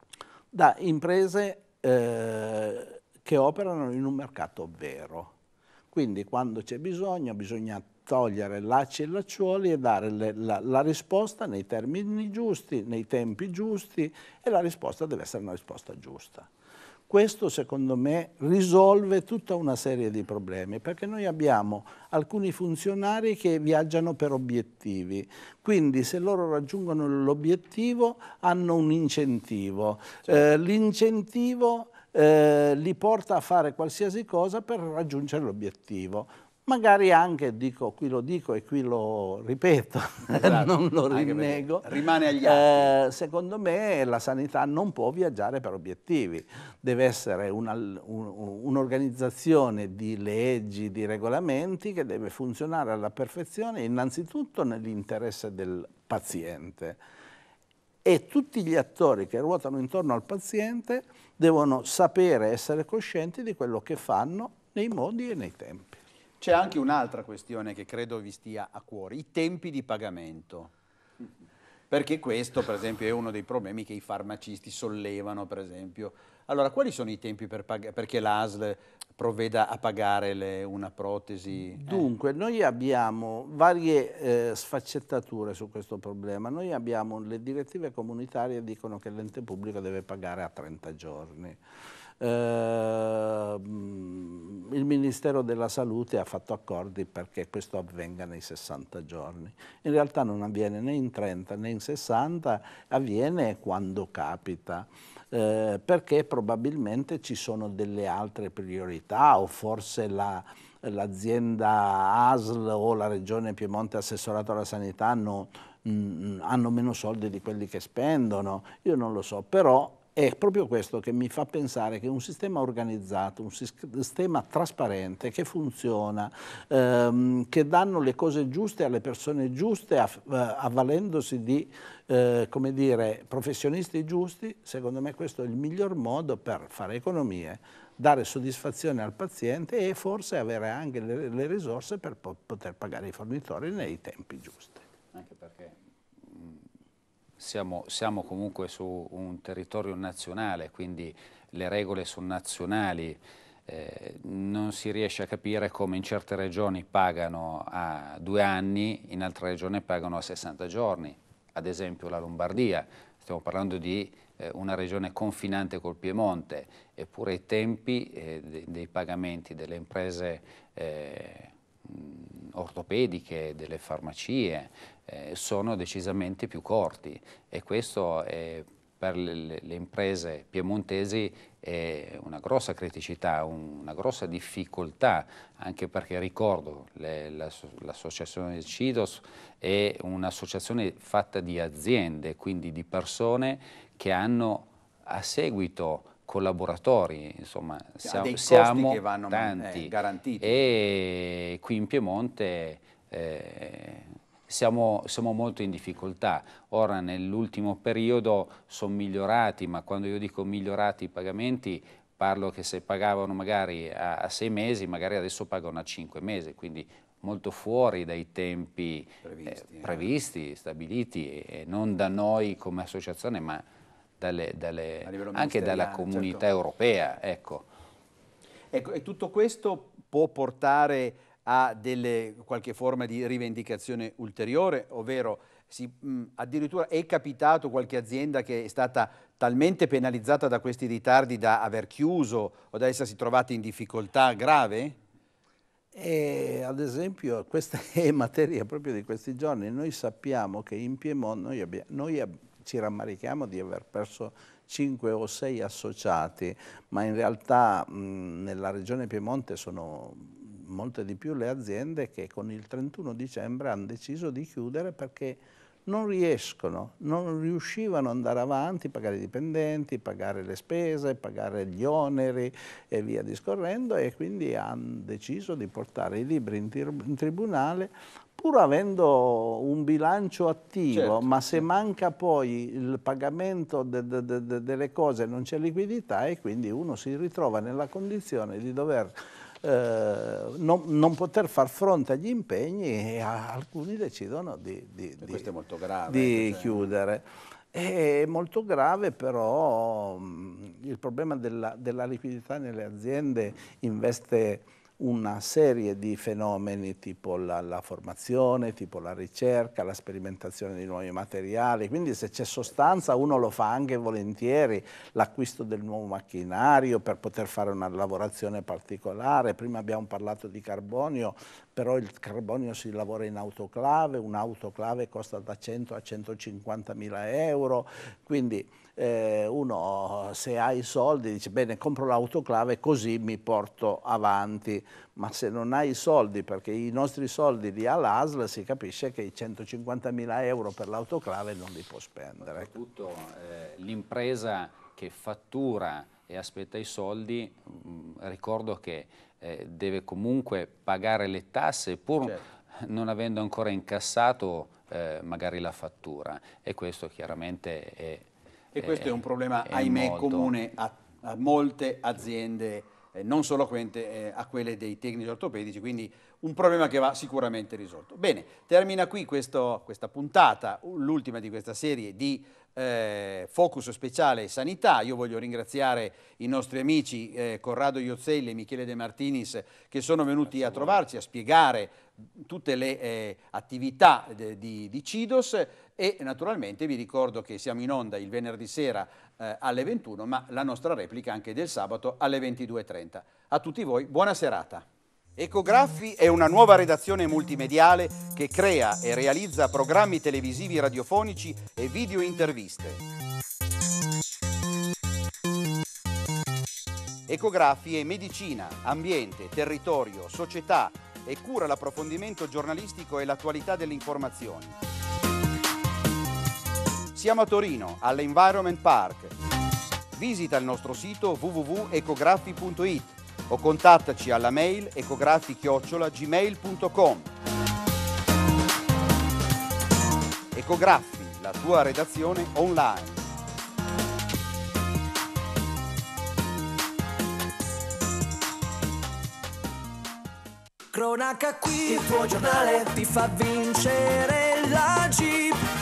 da imprese eh, che operano in un mercato vero. Quindi quando c'è bisogno bisogna togliere lacci e lacciuoli e dare le, la, la, risposta nei termini giusti, nei tempi giusti e la risposta deve essere una risposta giusta. Questo secondo me risolve tutta una serie di problemi perché noi abbiamo alcuni funzionari che viaggiano per obiettivi, quindi se loro raggiungono l'obiettivo hanno un incentivo. Certo. Eh, L'incentivo eh, li porta a fare qualsiasi cosa per raggiungere l'obiettivo magari anche, dico, qui lo dico e qui lo ripeto, esatto. non lo rinnego, rimane agli atti. Eh, secondo me la sanità non può viaggiare per obiettivi, deve essere un'organizzazione un, di leggi, di regolamenti che deve funzionare alla perfezione innanzitutto nell'interesse del paziente e tutti gli attori che ruotano intorno al paziente devono sapere, essere coscienti di quello che fanno nei modi e nei tempi. C'è anche un'altra questione che credo vi stia a cuore, i tempi di pagamento. Perché questo, per esempio, è uno dei problemi che i farmacisti sollevano, per esempio. Allora, quali sono i tempi per perché l'ASL provveda a pagare le, una protesi? Dunque, eh. noi abbiamo varie eh, sfaccettature su questo problema. Noi abbiamo le direttive comunitarie che dicono che l'ente pubblico deve pagare a 30 giorni. Eh, il Ministero della Salute ha fatto accordi perché questo avvenga nei 60 giorni. In realtà non avviene né in 30 né in 60, avviene quando capita. Eh, perché probabilmente ci sono delle altre priorità o forse la, l'azienda ASL o la Regione Piemonte Assessorato alla Sanità hanno, mh, mm, hanno meno soldi di quelli che spendono, io non lo so, però è proprio questo che mi fa pensare che un sistema organizzato, un sistema trasparente, che funziona, ehm, che danno le cose giuste alle persone giuste, eh, avvalendosi di eh, come dire, professionisti giusti, secondo me questo è il miglior modo per fare economie, dare soddisfazione al paziente e forse avere anche le, le risorse per po poter pagare i fornitori nei tempi giusti. Anche perché siamo, siamo, comunque su un territorio nazionale, quindi le regole sono nazionali, eh, non si riesce a capire come in certe regioni pagano a due anni, in altre regioni pagano a 60 giorni, ad esempio la Lombardia, stiamo parlando di eh, una regione confinante col Piemonte, eppure i tempi eh, de dei pagamenti delle imprese eh, ortopediche, delle farmacie, eh, sono decisamente più corti. E questo è, per le, le, imprese piemontesi è una grossa criticità, un, una grossa difficoltà, anche perché ricordo l'associazione la, CIDOS è un'associazione fatta di aziende, quindi di persone che hanno a seguito collaboratori, insomma siamo, siamo che vanno tanti eh, garantiti. e qui in Piemonte eh, siamo, siamo, molto in difficoltà. Ora nell'ultimo periodo sono migliorati, ma quando io dico migliorati i pagamenti parlo che se pagavano magari a, a sei mesi, magari adesso pagano a cinque mesi, quindi molto fuori dai tempi previsti, eh, previsti eh. stabiliti e, e non da noi come associazione, ma dalle, dalle, anche dalla comunità certo. europea. Ecco. Ecco, e tutto questo può portare a delle, qualche forma di rivendicazione ulteriore, ovvero si, mh, addirittura è capitato qualche azienda che è stata talmente penalizzata da questi ritardi da aver chiuso o da essersi trovata in difficoltà grave? E, ad esempio, questa è materia proprio di questi giorni. Noi sappiamo che in Piemonte noi, abbiamo, noi ci rammarichiamo di aver perso 5 o 6 associati, ma in realtà mh, nella regione Piemonte sono molte di più le aziende che con il 31 dicembre hanno deciso di chiudere perché non riescono, non riuscivano ad andare avanti, pagare i dipendenti, pagare le spese, pagare gli oneri e via discorrendo e quindi hanno deciso di portare i libri in, in tribunale pur avendo un bilancio attivo, certo. ma se manca poi il pagamento de, de, de, delle cose non c'è liquidità e quindi uno si ritrova nella condizione di dover eh, non, non, poter far fronte agli impegni e alcuni decidono di, di, di, grave, di cioè. chiudere. È molto grave però il problema della, della liquidità nelle aziende investe una serie di fenomeni tipo la, la, formazione, tipo la ricerca, la sperimentazione di nuovi materiali, quindi se c'è sostanza uno lo fa anche volentieri, l'acquisto del nuovo macchinario per poter fare una lavorazione particolare, prima abbiamo parlato di carbonio, però il carbonio si lavora in autoclave, un'autoclave costa da 100 a 150 mila euro, quindi eh, uno se ha i soldi dice bene compro l'autoclave così mi porto avanti, ma se non hai i soldi perché i nostri soldi li ha l'ASL si capisce che i 150 mila euro per l'autoclave non li può spendere. Soprattutto eh, l'impresa che fattura e aspetta i soldi, mh, mm, ricordo che eh, deve comunque pagare le tasse pur certo. non avendo ancora incassato eh, magari la fattura e questo chiaramente è... E questo è, è un problema, è ahimè, molto... comune a, a, molte aziende, eh, non solo a, quente, eh, a quelle dei tecnici ortopedici, quindi un problema che va sicuramente risolto. Bene, termina qui questo, questa puntata, l'ultima di questa serie di eh, focus speciale sanità. Io voglio ringraziare i nostri amici eh, Corrado Iozzelli e Michele De Martinis che sono venuti a trovarci a spiegare tutte le eh, attività di, di, CIDOS e naturalmente vi ricordo che siamo in onda il venerdì sera eh, alle 21 ma la nostra replica anche del sabato alle 22.30. A tutti voi buona serata. Ecograffi è una nuova redazione multimediale che crea e realizza programmi televisivi radiofonici e video interviste. Ecograffi è medicina, ambiente, territorio, società e cura l'approfondimento giornalistico e l'attualità delle informazioni. Siamo a Torino, all'Environment Park. Visita il nostro sito www.ecograffi.it o contattaci alla mail ecografi-gmail.com Ecograffi, la tua redazione online. Cronaca qui, il tuo giornale ti fa vincere la Jeep.